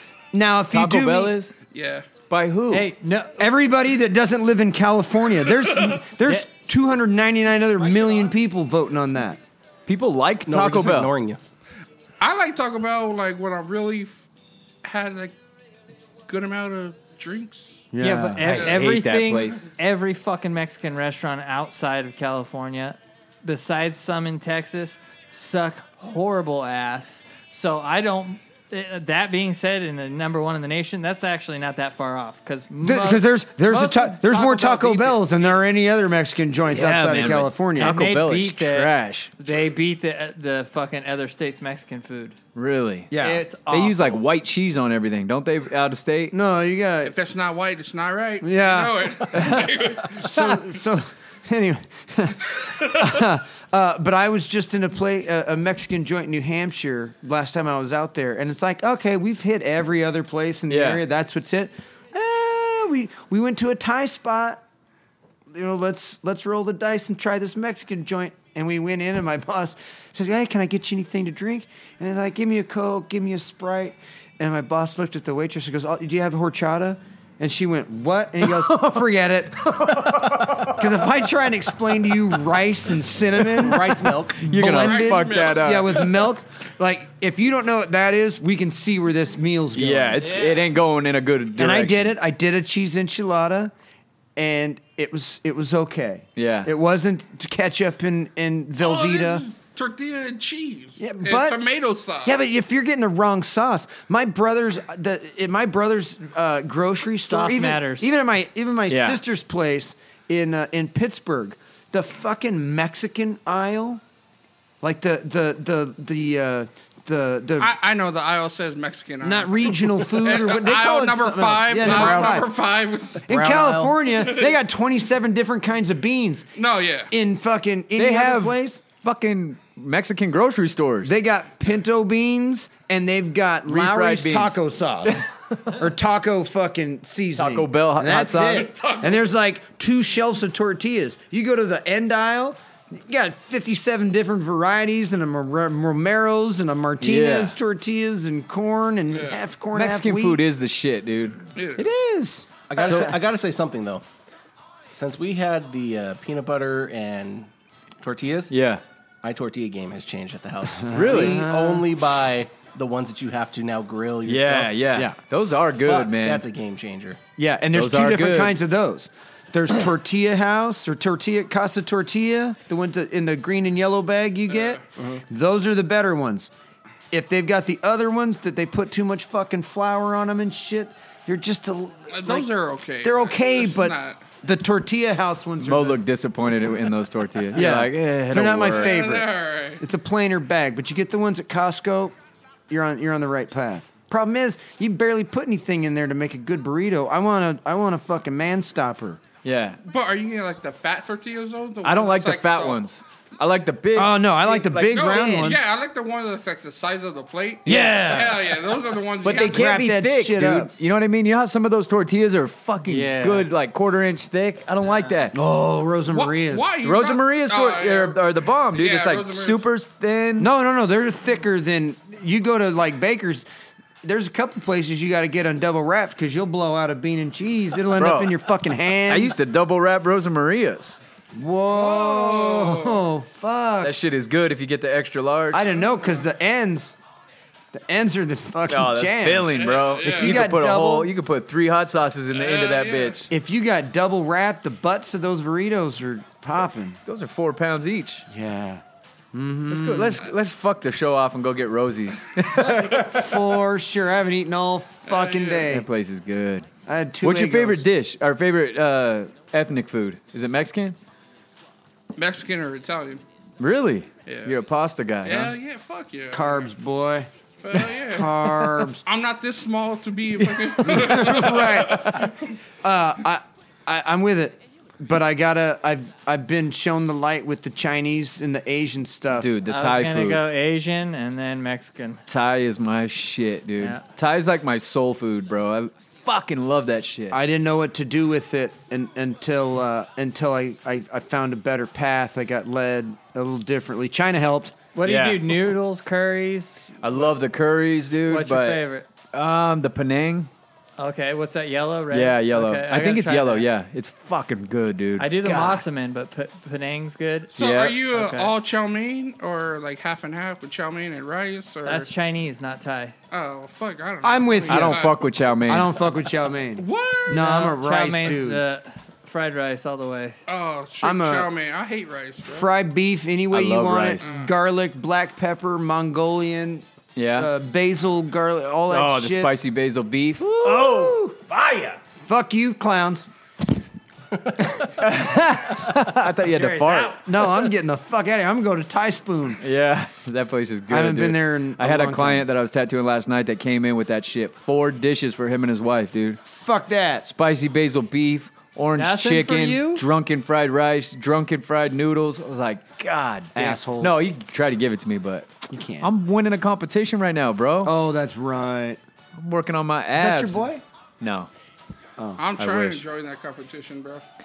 Now, if you Taco do Bell meet is? yeah, By who? Hey, no. everybody that doesn't live in California, there's there's 299 other million people voting on that. People like No, we're Taco just Bell. ignoring you. I like Taco Bell. Like when I really f- had like good amount of drinks. Yeah, but e- I hate that everything, place. every fucking Mexican restaurant outside of California, besides some in Texas, suck horrible ass. So I don't. eh, That being said, in the number one in the nation, that's actually not that far off because because there's there's a ta- there's more Taco Bells than there are any other Mexican joints Yeah, outside man, of but California. Taco- Taco They Bell is beat that. trash. They beat the the fucking other states Mexican food. Really? Yeah. Uh, it's They use like awful. white cheese on everything, don't they? Out of state. no, you got If that's not white, it's not right. Yeah. You know it. so so anyway. Uh, but I was just in a play a, a Mexican joint in New Hampshire last time I was out there, and it's like, okay, we've hit every other place in the Yeah. area. That's what's it. Eh, we we went to a Thai spot. You know, let's let's roll the dice and try this Mexican joint. And we went in, and my boss said, "Hey, can I get you anything to drink?" And he's like, "Give me a coke, give me a sprite." And my boss looked at the waitress and goes, oh, "Do you have horchata?" And she went, "What?" And he goes, "Forget it." Because if I try and explain to you rice and cinnamon, rice milk, You're gonna blended- fuck that up. Yeah, with milk. Like if you don't know what that is, we can see where this meal's going. Yeah, it's, it ain't going in a good direction. and I did it. I did a cheese enchilada, and it was it was okay. Yeah. it wasn't to ketchup and and Oh, this Velveeta. is tortilla and cheese. Yeah, and but- tomato sauce. yeah, but if you're getting the wrong sauce, my brother's the in my brother's uh, grocery store Sauce even, matters. Even at my even my Yeah. sister's place in uh, in Pittsburgh, the fucking Mexican aisle, like the the the the uh, the the I, I know the aisle says Mexican. aisle. not regional food or what they call aisle it number something else. five. Yeah, aisle number five. number five. was- In Brown aisle. California, they got 27 different kinds of beans. no, yeah. In fucking any They other have place, fucking Mexican grocery stores. they got pinto beans and they've got Lowry's beans. taco sauce or taco fucking seasoning. Taco Bell hot- and that's hot sauce. it. And there's like two shelves of tortillas. You go to the end aisle. You got 57 different varieties and a Mar- Romero's and a Martinez Yeah. tortillas and corn and half corn, Mexican half wheat. food is the shit, dude. It is. I gotta, say, I gotta say something though. Since we had the uh, peanut butter and tortillas, Yeah. my tortilla game has changed at the house. Really? We only buy the ones that you have to now grill Yeah, yourself. yeah, Those are good, Fuck, man. That's a game changer. Yeah, and there's Those two are different good. kinds of those. There's tortilla house or tortilla casa tortilla, the one to, in the green and yellow bag you get. Those are the better ones. If they've got the other ones that they put too much fucking flour on them and shit, they're just a. Uh, like, Those are okay. They're okay, It's but not- the tortilla house ones. Mo Are the- looked disappointed in those tortillas. Yeah. like, eh, They're it'll not my work. favorite. Yeah, they're all right. it's a plainer bag, but you get the ones at Costco, you're on you're on the right path. Problem is, you barely put anything in there to make a good burrito. I want a I want a fucking man stopper. Yeah, But are you getting like the fat tortillas though? The I don't one like that's, the fat the- ones. I like the big. Oh no, I like the Like, big No, round yeah, ones. Yeah, I like the ones that's like the size of the plate. Yeah. Hell yeah, those are the ones. But you they have to- can't wrap be that thick, shit dude. up. You know what I mean? You know how some of those tortillas are fucking Yeah. good, like quarter inch thick. I don't like that. Oh, Wha- Rosemaria. Why? you Rosa not- Maria's tor- Oh, yeah. are, are the bomb, dude. Yeah, it's like Rosa Maria's- super thin. No, no, no. They're thicker than you go to like Baker's. There's a couple places you got to get on double wrapped because you'll blow out a bean and cheese. It'll end Bro, up in your fucking hand. I used to double wrap Rosa Maria's. Whoa, fuck! Oh. That shit is good if you get the extra large. I didn't know because the ends, the ends are the fucking oh, that's jam. filling, bro. If you you, got could put double- a whole, you could put three hot sauces in the end of Yeah, that yeah. bitch. If you got double wrapped, the butts of those burritos are popping. Those are four pounds each. Yeah. Let's go. Let's Mm. let's fuck the show off and go get Rosie's. For sure. I haven't eaten all fucking yeah. day. That place is good. I had two Oh, What's your favorite Magos. dish? Our favorite uh, ethnic food? Is it Mexican? Mexican or Italian? Really? Yeah. You're a pasta guy. Yeah, Huh? yeah, fuck yeah. Carbs, boy. Hell yeah. Carbs. I'm not this small to be a fucking. right. Uh, I, I, I'm with it, but I gotta. I've I've been shown the light with the Chinese and the Asian stuff. Dude, the I was Thai gonna food. go Asian and then Mexican. Thai is my shit, dude. Yeah. Thai's like my soul food, bro. I fucking love that shit. I didn't know what to do with it and, until uh, until I, I, I found a better path. I got led a little differently. China helped. What do Yeah. you do? Noodles, curries. I love the curries, dude. What's but, your favorite? Um, the Penang. Okay, what's that? Yellow, red? Yeah, yellow. Okay, I, gotta think it's try yellow. that. Yeah, it's fucking good, dude. I do the God. Mossaman, but P- Penang's good. So Yeah. are you uh, Okay. all chow mein or like half and half with chow mein and rice or? That's Chinese, not Thai. oh fuck, I don't. know. I'm with you. I don't fuck with chow mein. I don't fuck with chow mein. What? No, I'm a Chow rice mein's dude. the fried rice all the way. Oh shit, I'm a- chow mein. I hate rice. Bro. Fried beef any I way you love want rice. it. Garlic, black pepper, Mongolian, Yeah. uh, basil, garlic, all that oh, shit. the spicy basil beef. Oh, fire! Fuck you, clowns. I thought you had to Jerry's fart. out. No, I'm getting the fuck out of here. I'm going to Thai Spoon. Yeah, that place is good. haven't been dude. there in I a had a long client that I was tattooing last night that came in with that shit. Four dishes for him and his wife, dude. Fuck that. Spicy basil beef, orange Nothing for chicken, you? drunken fried rice, drunken fried noodles. I was like, God, damn. Assholes. No, you try to give it to me, but You can't. I'm winning a competition right now, bro. oh, that's right. I'm working on my Is that abs. your boy? No, I'm trying to wish. join that competition, bro.